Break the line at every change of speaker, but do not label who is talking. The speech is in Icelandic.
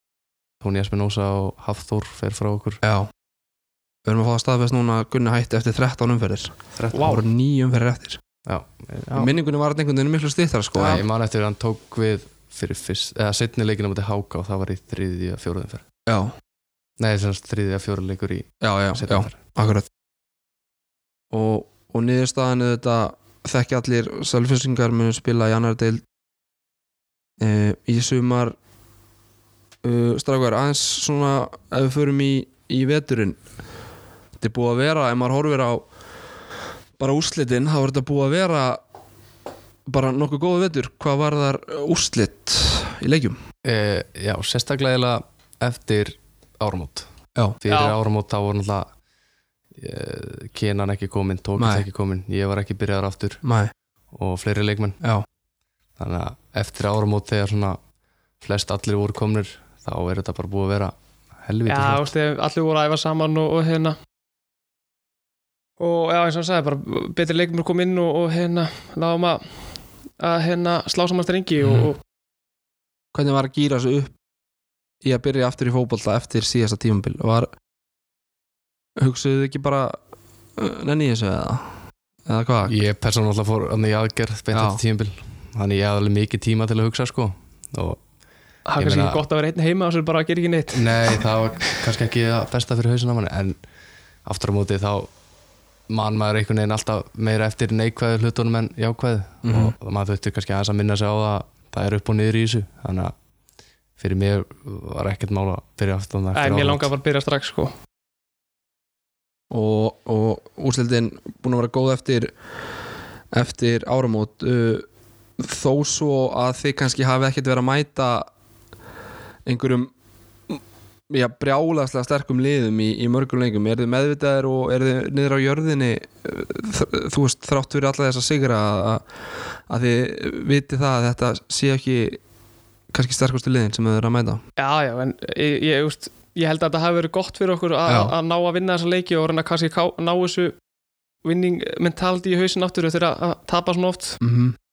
Tóni Espinosa og Hafþór fer frá okkur
já Við erum að fá að staðfest núna að Gunni hætti eftir 13 umferðir
Vá.
Það voru nýjum umferðir eftir
já,
Minningunni var þetta einhvern veginn miklu stýttar sko
Nei,
en-
ég man eftir að hann tók við fyrir fyrst, eða setni leikinu á móti Háka og það var í þriðja fjóruðum fer
Já,
nei, þess að þriðja fjóruð leikur í
já, já, já,
setni fer
akkurat Og, og niðurstaðan þetta þekki allir selfisingar munu spila í annar deil e, í sumar e, strafgar aðeins svona ef við förum í, í veturinn þetta er búið að vera ef maður horfir á bara úrslitin þá er þetta búið að vera bara nokkuð góð vetur hvað var þar úrslit í leikjum
e, já, sérstaklega eiginlega eftir áramót
Já.
fyrir
Já.
áramót þá voru náttúrulega e, Kenan ekki komin, Tókins
Nei.
ekki komin ég var ekki byrjaðar aftur
Mæ,
og fleiri leikmenn
já,
þannig að eftir áramót þegar svona flest allir voru komnir þá er þetta bara búið að vera helvítið
Já,
flott.
úst, allir voru að æfa saman og, og hérna og já, eins og hann sagði, bara betri leikmur kom inn og, og hérna, náðum að að hérna slá saman strengi og,
Mhm.
og
hvernig var að gýra þessu upp í að byrja aftur í fótbolta eftir síðasta tímabil var hugsuðu þið ekki bara uh, nenni ég þessu eða eða hvað
Ég persónulega fór þannig í aðgerð beint
Já.
eftir tímabil þannig ég hafði alveg mikið tíma til að hugsa sko
það
og Ég
er kannski
meina-
ekki gott að vera einn heima og svo bara að gera ekki neitt
nei það var kannski ekki að besta fyrir hausinn á manni en aftur á móti þá mann maður einhvern veginn alltaf meira eftir neikvæðu hlutunum en jákvæðu
Mhm.
og maður þurfti kannski aðeins að minna sig á það að það er upp og niður í þessu þannig að fyrir mér var ekkert mála fyrir aftan Mm, það
en
eftir
ég
áramót.
langaði bara að byrja strax sko
og, og úrslitin búin að vera góð eftir eftir áramót uh, þó svo að þið kannski hafi ekkert verið að mæta einhverjum já, brjálaslega sterkum liðum í, í mörgum leikum, er þið meðvitaðir og er þið niður á jörðinni uh, þ- þú veist, þrátt fyrir alla þess að sigra að, að þið viti það að þetta sé ekki kannski sterkustu liðin sem þið eru að mæta
Já, já, en eh, ég, ég, úst, ég held að þetta hafi verið gott fyrir okkur að
Já.
að ná að vinna þessa leiki og reyna að kannski ká- ná þessu vinning mentaldi í hausin aftur þegar að tapa svona oft
mm -hmm.